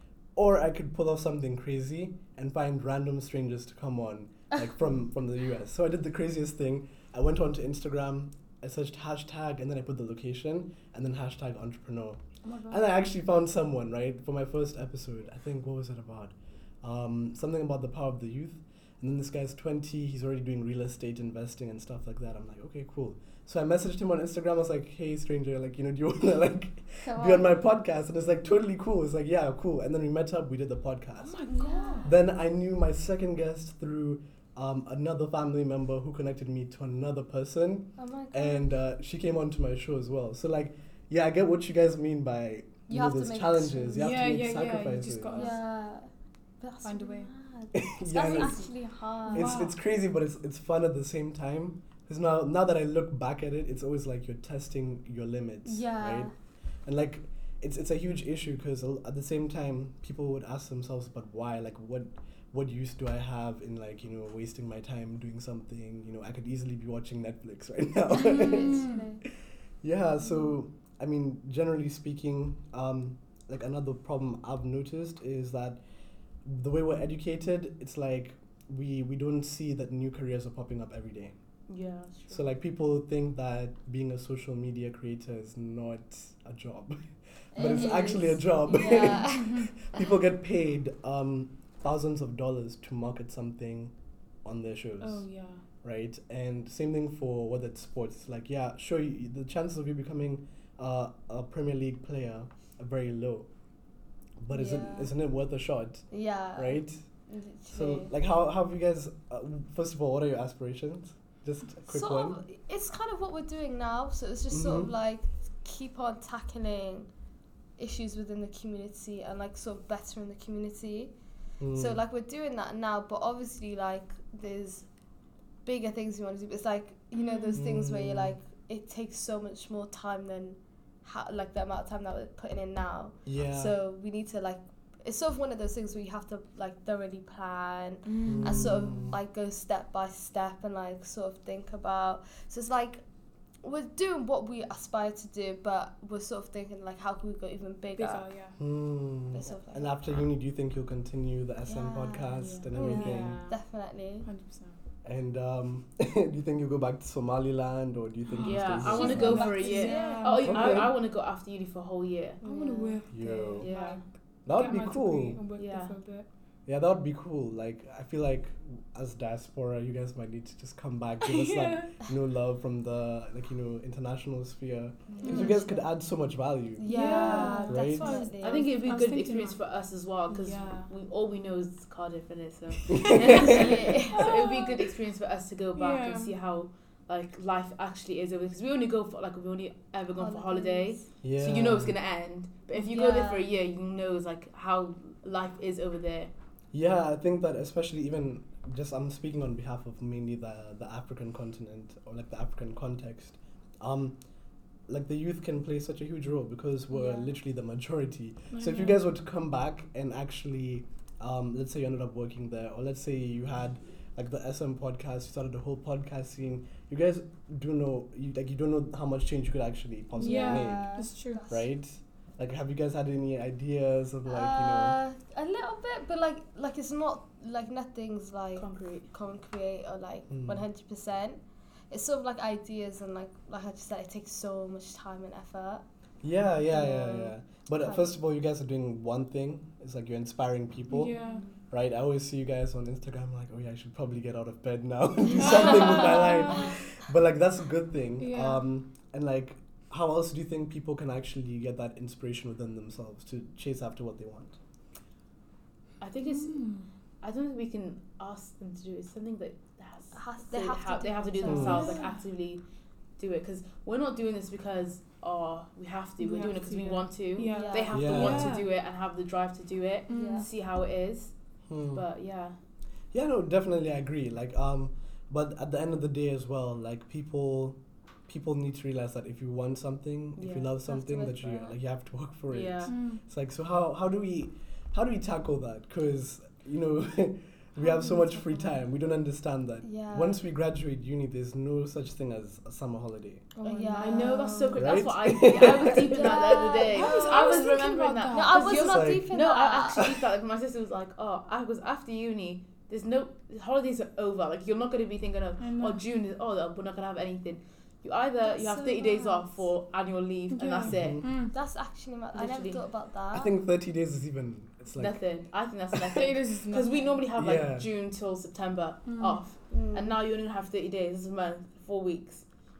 or I could pull off something crazy and find random strangers to come on, like from from the US. So I did the craziest thing. I went onto Instagram. I searched hashtag and then I put the location and then hashtag entrepreneur. oh And I actually found someone, right, for my first episode. I think, what was it about? Um, something about the power of the youth. And then this guy's 20, he's already doing real estate investing and stuff like that. I'm like, okay, cool. So I messaged him on Instagram. I was like, hey, stranger, like, you know, do you want to, like, Come be on my podcast? And it's like, totally cool. It's like, yeah, cool. And then we met up, we did the podcast. oh my god Then I knew my second guest through um, another family member who connected me to another person. Oh my god. And uh, she came onto my show as well. So, like, yeah, I get what you guys mean by You you know, have to there's make challenges. You have Yeah, to make yeah, yeah, you sacrifices. just gotta- yeah. But that's Find a way. mad. yeah, That's it's, actually hard. it's Wow. it's crazy, but it's it's fun at the same time. Because now now that I look back at it, it's always like you're testing your limits, yeah. right? And like it's it's a huge issue because at the same time, people would ask themselves, but why? Like what what use do I have in like you know wasting my time doing something? You know, I could easily be watching Netflix right now. Literally. Yeah, so I mean, generally speaking, um, like another problem I've noticed is that the way we're educated, it's like we we don't see that new careers are popping up every day. Yeah. So like people think that being a social media creator is not a job, but It it's actually a job. Yeah. people get paid um, thousands of dollars to market something on their shows oh yeah right? And same thing for whether it's sports. It's like, yeah, sure, you, the chances of you becoming uh, a Premier League player are very low. But isn't isn't it worth a shot, yeah. right? So, like, how, how have you guys? Uh, first of all, what are your aspirations? Just a quick sort one. Of, it's kind of what we're doing now. So it's just sort of Mhm. like keep on tackling issues within the community and like sort of bettering the community. So Mm. like we're doing that now, but obviously like there's bigger things we want to do. It's like you know those things where you're Mm. like it takes so much more time than how like the amount of time that we're putting in now. yeah. So we need to like it's sort of one of those things where you have to like thoroughly plan Mm. and sort of Mm. like go step by step and like sort of think about. So it's like we're doing what we aspire to do, but we're sort of thinking like how can we go even bigger? bigger yeah. It's sort of like And that. after uni, do you think you'll continue the SM Yeah. podcast and everything? Yeah. Definitely. 100% And um, do you think you'll go back to Somaliland or do you think you'll Yeah, stay I want to go for a year. yeah. Oh, Okay. I, I want to go after uni for a whole year. I want to work Yo. Yeah. That would be cool. degree work Yeah. There for a bit. Yeah, that would be cool. Like, I feel like as diaspora, you guys might need to just come back, give us like yeah. you know love from the like you know international sphere. Because Mm. you guys could add so much value. Yeah, Yeah. Right? definitely. I think it'd be a good experience that. for us as well because Yeah. we all we know is Cardiff and it, so so it would be a good experience for us to go back Yeah. and see how like life actually is over because we only go for like we've only ever gone for holiday, Yeah. so you know it's gonna end. But if you go there for a year, you know it's like how life is over there. Yeah, I think that especially even just I'm speaking on behalf of mainly the the African continent or like the African context. Um, like the youth can play such a huge role because we're Yeah. literally the majority. I So if you guys were to come back and actually, um, let's say you ended up working there, or let's say you had like the SM podcast, you started the whole podcast scene. You guys do know, you like you don't know how much change you could actually possibly make. Yeah. It's true. right? Like, have you guys had any ideas of like you know? uh, a little bit, but like like it's not like nothing's like Concrete. concrete or like Mm. one hundred percent. It's sort of like ideas and like like I just said, it takes so much time and effort. Yeah, yeah, yeah, Um, yeah. But uh, like- first of all, you guys are doing one thing. It's like you're inspiring people, Yeah. right? I always see you guys on Instagram like, oh yeah, I should probably get out of bed now and do something with my life. But like that's a good thing. Yeah. Um, and like, how else do you think people can actually get that inspiration within themselves to chase after what they want? I think it's. Mm. I don't think we can ask them to do it. It's something that has. Has, they they have to. do they have to do themselves. themselves, like actively do it because we're not doing this because oh we have to. We We're doing it because we yeah. want to. Yeah. Yeah. They have Yeah. to want Yeah. to do it and have the drive to do it. Mm. Yeah. See how it is. Hmm. But yeah. Yeah, no, definitely I agree. Like, um, but at the end of the day as well, like people, people need to realize that if you want something, if you love something, work that you it. like, you have to work for it. Yeah. Mm. It's like, so how how do we, how do we tackle that? Because you know, we have so much free time. We don't understand that. Yeah. Once we graduate uni, there's no such thing as a summer holiday. Oh, Yeah. I know that's so Right? great. That's what I think. I was deep in that the other day. I was- I I was was remembering that. that. no, I 'Cause was not like- deep in No, that. I actually deep that. Like my sister was like, "Oh, I was after uni. There's no holidays are over. Like you're not gonna be thinking of I oh June is oh we're not gonna have anything. You either That's you have so 30 days off for annual leave and that's it. Mm. That's actually mad. I never thought about that. I think 30 days is even. It's like nothing. I think that's nothing. Because we normally have like Yeah. June till September Mm. off, Mm. and now you only have 30 days. This is a month, four weeks.